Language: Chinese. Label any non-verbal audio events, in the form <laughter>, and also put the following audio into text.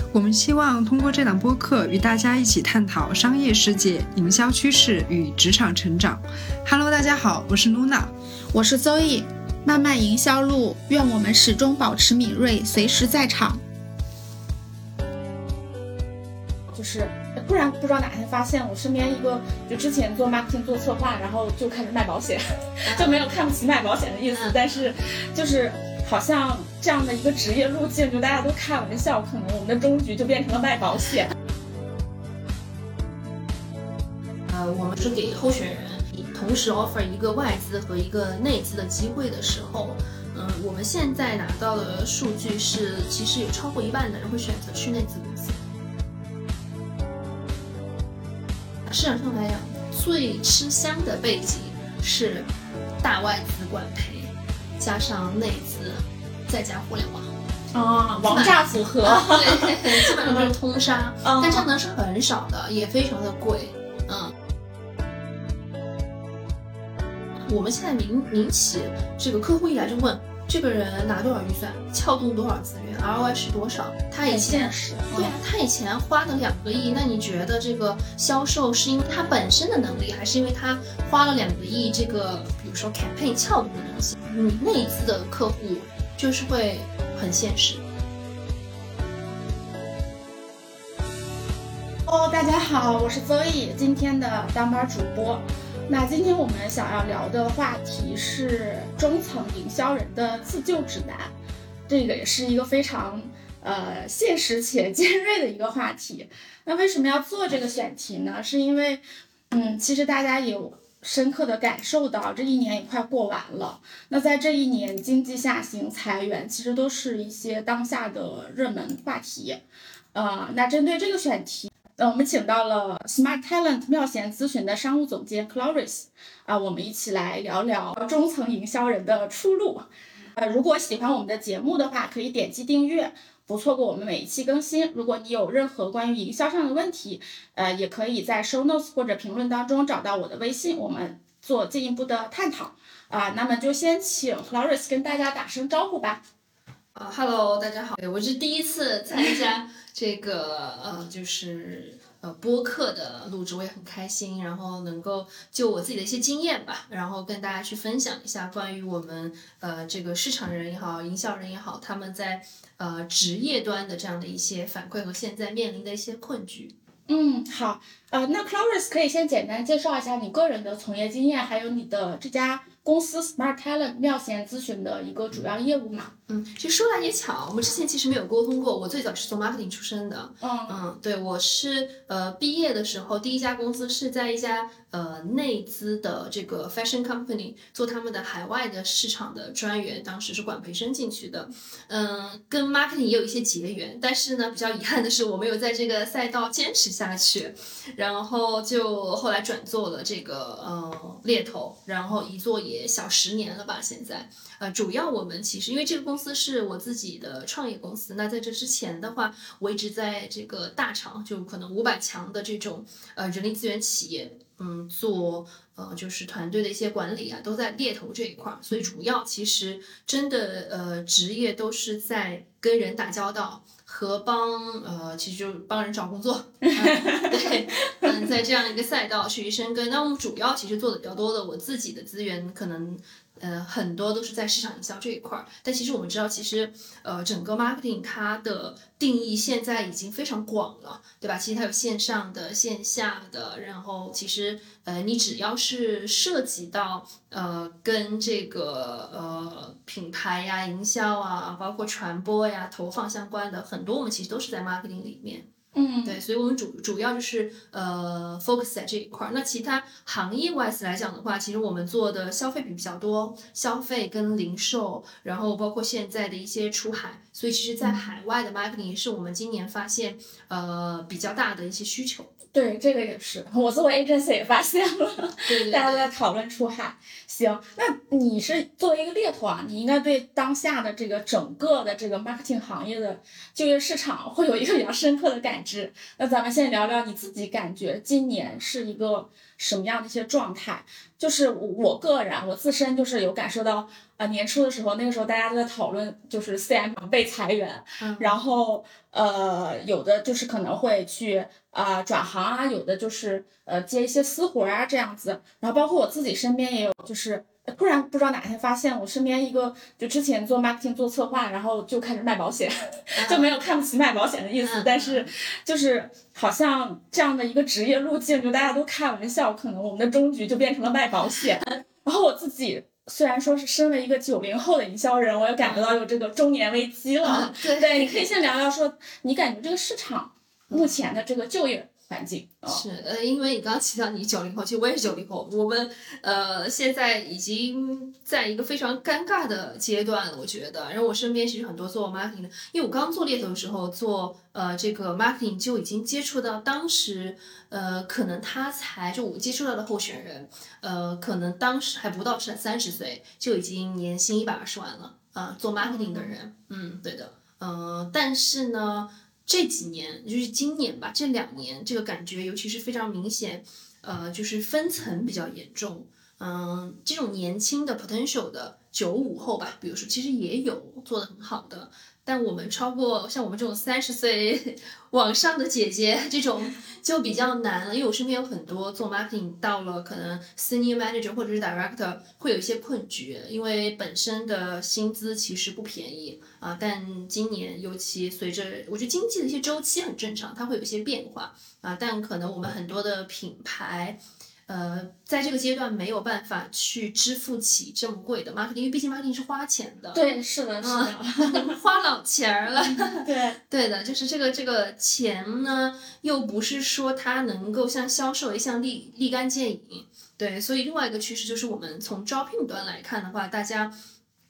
我们希望通过这档播客与大家一起探讨商业世界、营销趋势与职场成长。Hello，大家好，我是 Luna，我是 Zoe。漫漫营销路，愿我们始终保持敏锐，随时在场。就是突然不知道哪天发现我身边一个，就之前做 marketing 做策划，然后就开始卖保险，<laughs> 就没有看不起卖保险的意思，但是就是好像这样的一个职业路径，就大家都开玩笑，可能我们的终局就变成了卖保险。呃，我们是给候选人同时 offer 一个外资和一个内资的机会的时候，嗯，我们现在拿到的数据是，其实有超过一半的人会选择去内资市场上来讲，最吃香的背景是大外资管培，加上内资，再加互联网啊，王炸组合，<laughs> 对，基本上都是通杀，<laughs> 但这样呢是很少的，也非常的贵，嗯。我们现在民民企这个客户一来就问。这个人拿多少预算，撬动多少资源，ROI 是多少？他以前对啊，他以前花了两个亿，那你觉得这个销售是因为他本身的能力，还是因为他花了两个亿这个，比如说 campaign 撬动的东西？你那一次的客户就是会很现实。哦，大家好，我是 Zoe，今天的当班主播。那今天我们想要聊的话题是中层营销人的自救指南，这个也是一个非常呃现实且 <laughs> 尖锐的一个话题。那为什么要做这个选题呢？是因为，嗯，其实大家有深刻的感受到，这一年也快过完了。那在这一年经济下行、裁员，其实都是一些当下的热门话题。呃，那针对这个选题。那我们请到了 Smart Talent 妙贤咨询的商务总监 Cloris 啊，我们一起来聊聊中层营销人的出路。呃，如果喜欢我们的节目的话，可以点击订阅，不错过我们每一期更新。如果你有任何关于营销上的问题，呃，也可以在 Show Notes 或者评论当中找到我的微信，我们做进一步的探讨。啊，那么就先请 Cloris 跟大家打声招呼吧。啊哈喽大家好，我是第一次参加这个呃，就是呃播客的录制，我也很开心，然后能够就我自己的一些经验吧，然后跟大家去分享一下关于我们呃这个市场人也好，营销人也好，他们在呃职业端的这样的一些反馈和现在面临的一些困局。嗯，好，呃，那 Cloris 可以先简单介绍一下你个人的从业经验，还有你的这家。公司 Smart Talent 妙贤咨询的一个主要业务嘛？嗯，其实说来也巧，我们之前其实没有沟通过。我最早是做 marketing 出身的。嗯嗯，对，我是呃毕业的时候第一家公司是在一家呃内资的这个 fashion company 做他们的海外的市场的专员，当时是管培生进去的。嗯，跟 marketing 也有一些结缘，但是呢，比较遗憾的是我没有在这个赛道坚持下去，然后就后来转做了这个呃猎头，然后一做也。也小十年了吧？现在，呃，主要我们其实因为这个公司是我自己的创业公司，那在这之前的话，我一直在这个大厂，就可能五百强的这种呃人力资源企业，嗯，做呃就是团队的一些管理啊，都在猎头这一块儿，所以主要其实真的呃职业都是在跟人打交道。和帮呃，其实就帮人找工作，<laughs> 对，嗯，在这样一个赛道去深耕。那我们主要其实做的比较多的，我自己的资源可能。呃，很多都是在市场营销这一块儿，但其实我们知道，其实呃，整个 marketing 它的定义现在已经非常广了，对吧？其实它有线上的、线下的，然后其实呃，你只要是涉及到呃，跟这个呃品牌呀、营销啊，包括传播呀、投放相关的，很多我们其实都是在 marketing 里面。嗯，对，所以我们主主要就是呃 focus 在这一块儿。那其他行业 wise 来讲的话，其实我们做的消费品比较多，消费跟零售，然后包括现在的一些出海。所以其实，在海外的 marketing 是我们今年发现呃比较大的一些需求。对，这个也是，我作为 agency 也发现了，大家都在讨论出海。行，那你是作为一个猎头啊，你应该对当下的这个整个的这个 marketing 行业的就业市场会有一个比较深刻的感知。那咱们先聊聊你自己感觉今年是一个什么样的一些状态？就是我个人，我自身就是有感受到，啊年初的时候，那个时候大家都在讨论，就是 CM 被裁员，然后呃有的就是可能会去啊转行啊，有的就是呃接一些私活啊这样子，然后包括我自己身边也有就是。突然不知道哪天发现我身边一个就之前做 marketing 做策划，然后就开始卖保险，<laughs> 就没有看不起卖保险的意思，但是就是好像这样的一个职业路径，就大家都开玩笑，可能我们的终局就变成了卖保险。<laughs> 然后我自己虽然说是身为一个九零后的营销人，我也感觉到有这个中年危机了。对，你可以先聊聊说你感觉这个市场目前的这个就业。环境是呃，因为你刚刚提到你九零后，其实我也是九零后，我们呃现在已经在一个非常尴尬的阶段了，我觉得。然后我身边其实很多做 marketing 的，因为我刚做猎头的时候做呃这个 marketing 就已经接触到当时呃可能他才就我接触到的候选人呃可能当时还不到三三十岁就已经年薪一百二十万了啊，做 marketing 的人，嗯，对的，嗯，但是呢。这几年就是今年吧，这两年这个感觉尤其是非常明显，呃，就是分层比较严重。嗯，这种年轻的 potential 的九五后吧，比如说其实也有做的很好的。但我们超过像我们这种三十岁 <laughs> 往上的姐姐，这种就比较难了，因为我身边有很多做 marketing 到了可能 senior manager 或者是 director 会有一些困局，因为本身的薪资其实不便宜啊。但今年尤其随着我觉得经济的一些周期很正常，它会有一些变化啊。但可能我们很多的品牌。呃，在这个阶段没有办法去支付起这么贵的 marketing，因为毕竟 marketing 是花钱的。对，是的，是的，<laughs> 花老钱儿了。对，<laughs> 对的，就是这个这个钱呢，又不是说它能够像销售一样立立竿见影。对，所以另外一个趋势就是我们从招聘端来看的话，大家，